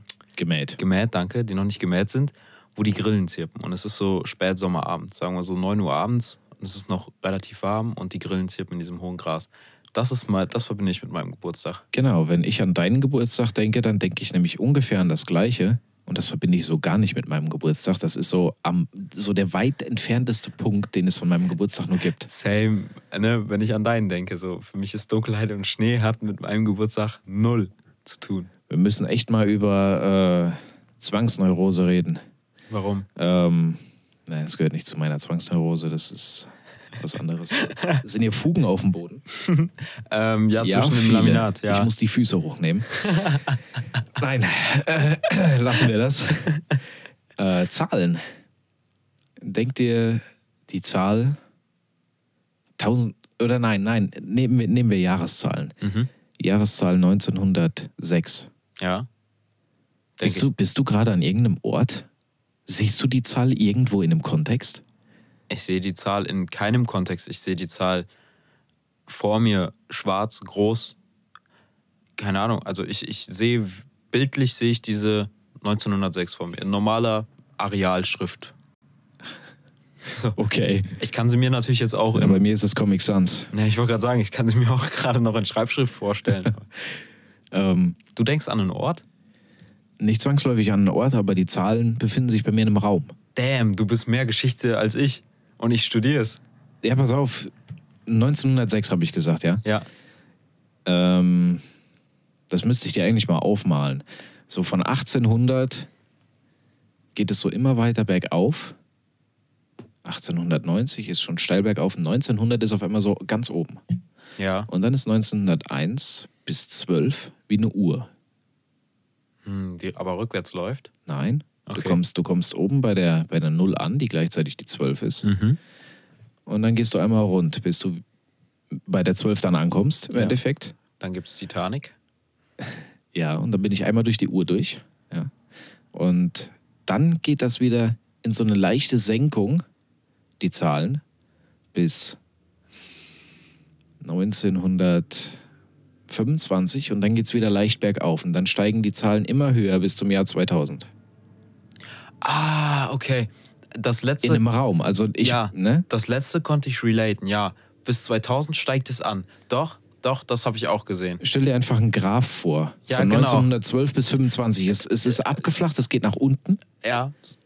Gemäht. gemäht, danke, die noch nicht gemäht sind, wo die Grillen zirpen. Und es ist so spät Sommerabend, sagen wir so 9 Uhr abends und es ist noch relativ warm und die Grillen zirpen in diesem hohen Gras. Das ist mal, das verbinde ich mit meinem Geburtstag. Genau, wenn ich an deinen Geburtstag denke, dann denke ich nämlich ungefähr an das Gleiche. Und das verbinde ich so gar nicht mit meinem Geburtstag. Das ist so, am, so der weit entfernteste Punkt, den es von meinem Geburtstag nur gibt. Same, ne, wenn ich an deinen denke. So, für mich ist Dunkelheit und Schnee hat mit meinem Geburtstag null zu tun. Wir müssen echt mal über äh, Zwangsneurose reden. Warum? Ähm, nein, das gehört nicht zu meiner Zwangsneurose. Das ist was anderes. Sind hier Fugen auf dem Boden? Ähm, ja, zwischen dem Laminat. Ja. Ich muss die Füße hochnehmen. Nein, äh, lassen wir das. Äh, Zahlen. Denkt ihr die Zahl 1000 oder nein, nein, nehmen wir, nehmen wir Jahreszahlen. mhm. Jahreszahl 1906. ja. Denke Bist du, bist du gerade an irgendeinem Ort? Siehst du die Zahl irgendwo in einem Kontext? Ich sehe die Zahl in keinem Kontext. Ich sehe die Zahl vor mir, schwarz, groß. Keine Ahnung. Also ich, ich sehe, bildlich sehe ich diese 1906 vor mir. In normaler Arealschrift. So. Okay. Ich kann sie mir natürlich jetzt auch Ja, bei in. mir ist es Comic Sans. Ja, ich wollte gerade sagen, ich kann sie mir auch gerade noch in Schreibschrift vorstellen. Ähm, du denkst an einen Ort? nicht zwangsläufig an einen Ort, aber die Zahlen befinden sich bei mir in einem Raum. Damn, du bist mehr Geschichte als ich. Und ich studiere es. Ja, pass auf. 1906 habe ich gesagt, ja. Ja. Ähm, das müsste ich dir eigentlich mal aufmalen. So von 1800 geht es so immer weiter bergauf. 1890 ist schon steil bergauf. 1900 ist auf einmal so ganz oben. Ja. Und dann ist 1901 bis 12 wie eine Uhr. Hm, die aber rückwärts läuft. Nein, Okay. du, kommst, du kommst oben bei der, bei der 0 an, die gleichzeitig die 12 ist. Mhm. Und dann gehst du einmal rund, bis du bei der 12 dann ankommst, im Ja. Endeffekt. Dann gibt es Titanic. Ja, und dann bin ich einmal durch die Uhr durch. Ja. Und dann geht das wieder in so eine leichte Senkung, die Zahlen, bis 1925 und dann geht es wieder leicht bergauf. Und dann steigen die Zahlen immer höher bis zum Jahr 2000. Ah, okay. Das In letzte, einem Raum. Also ich, Ja. ne? das letzte konnte ich relaten, ja. Bis 2000 steigt es an. Doch, doch, das habe ich auch gesehen. Stell dir einfach einen Graph vor. Ja, Von genau. 1912 bis 25. Es, es ist abgeflacht, es geht nach unten. Ja.